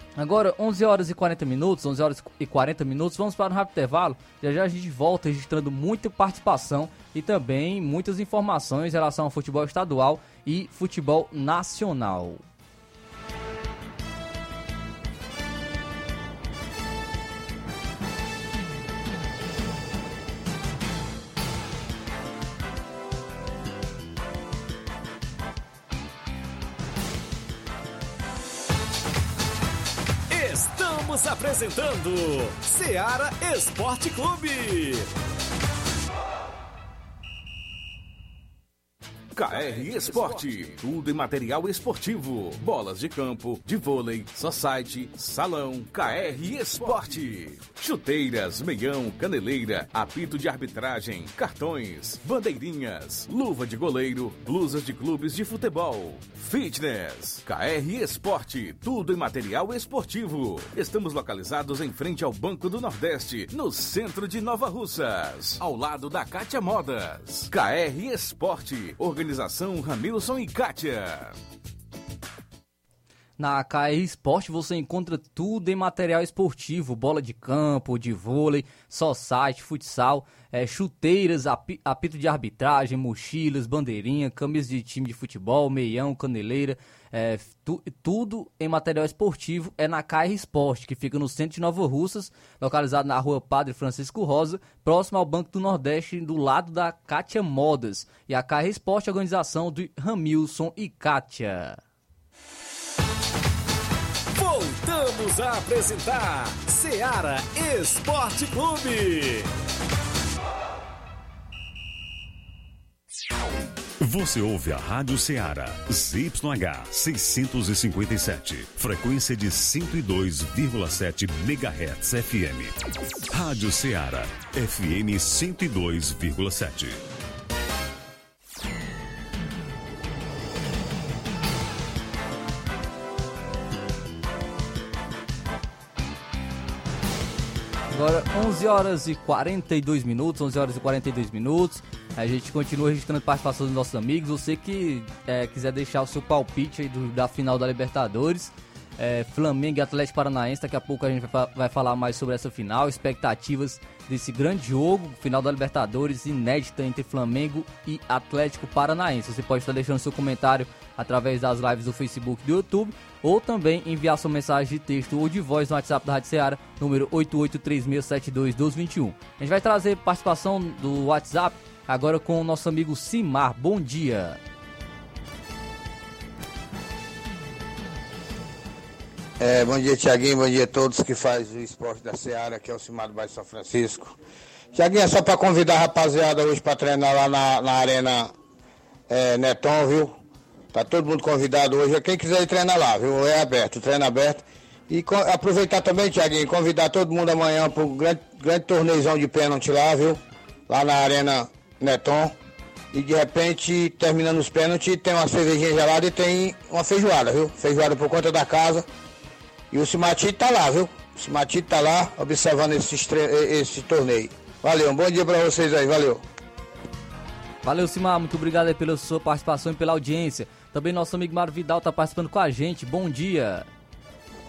Agora, 11 horas e 40 minutos, 11 horas e 40 minutos, vamos para um rápido intervalo. Já já a gente volta registrando muita participação e também muitas informações em relação ao futebol estadual e futebol nacional. Apresentando Seara Esporte Clube. KR Esporte, tudo em material esportivo, bolas de campo, de vôlei, society, salão, KR Esporte. Chuteiras, meião, caneleira, apito de arbitragem, cartões, bandeirinhas, luva de goleiro, blusas de clubes de futebol, fitness, KR Esporte, tudo em material esportivo. Estamos localizados em frente ao Banco do Nordeste, no centro de Nova Russas, ao lado da Cátia Modas. KR Esporte, organização Organização Ramilson e Kátia. Na KR Esporte você encontra tudo em material esportivo, bola de campo, de vôlei, só site, futsal, é, chuteiras, apito de arbitragem, mochilas, bandeirinha, camisas de time de futebol, meião, caneleira, é, tu, tudo em material esportivo é na KR Esporte, que fica no centro de Nova Russas, localizado na rua Padre Francisco Rosa, próximo ao Banco do Nordeste, do lado da Kátia Modas. E a KR Esporte é a organização de Ramilson e Kátia. Voltamos a apresentar Seara Esporte Clube. Você ouve a Rádio Ceará, ZYH 657, frequência de 102,7 MHz FM. Rádio Ceará, FM 102,7. Agora 11 horas e 42 minutos, 11 horas e 42 minutos. A gente continua registrando participação dos nossos amigos. Você que é, quiser deixar o seu palpite aí do, da final da Libertadores, é, Flamengo e Atlético Paranaense. Daqui a pouco a gente vai, vai, falar mais sobre essa final, expectativas desse grande jogo, final da Libertadores, inédita entre Flamengo e Atlético Paranaense. Você pode estar deixando seu comentário através das lives do Facebook e do YouTube, ou também enviar sua mensagem de texto ou de voz no WhatsApp da Rádio Seara, número 8836721221. A gente vai trazer participação do WhatsApp agora com o nosso amigo Simar. Bom dia. É, bom dia, Tiaguinho. Bom dia a todos que fazem o esporte da Seara, que é o Simar do Bairro São Francisco. Tiaguinho, é só para convidar a rapaziada hoje para treinar lá na, na Arena é, Neton, viu? Tá todo mundo convidado hoje. Quem quiser ir treinar lá, viu? É aberto, treino aberto. E aproveitar também, Tiaguinho, convidar todo mundo amanhã para um grande, grande torneizão de pênalti lá, viu? Lá na Arena Neton. E de repente, terminando os pênaltis, tem uma cervejinha gelada e tem uma feijoada, viu? Feijoada por conta da casa. E o Simatite tá lá, viu? O Simatite tá lá observando esse, esse torneio. Valeu, um bom dia para vocês aí, valeu. Valeu, Simar, muito obrigado pela sua participação e pela audiência. Também nosso amigo Mário Vidal tá participando com a gente. Bom dia.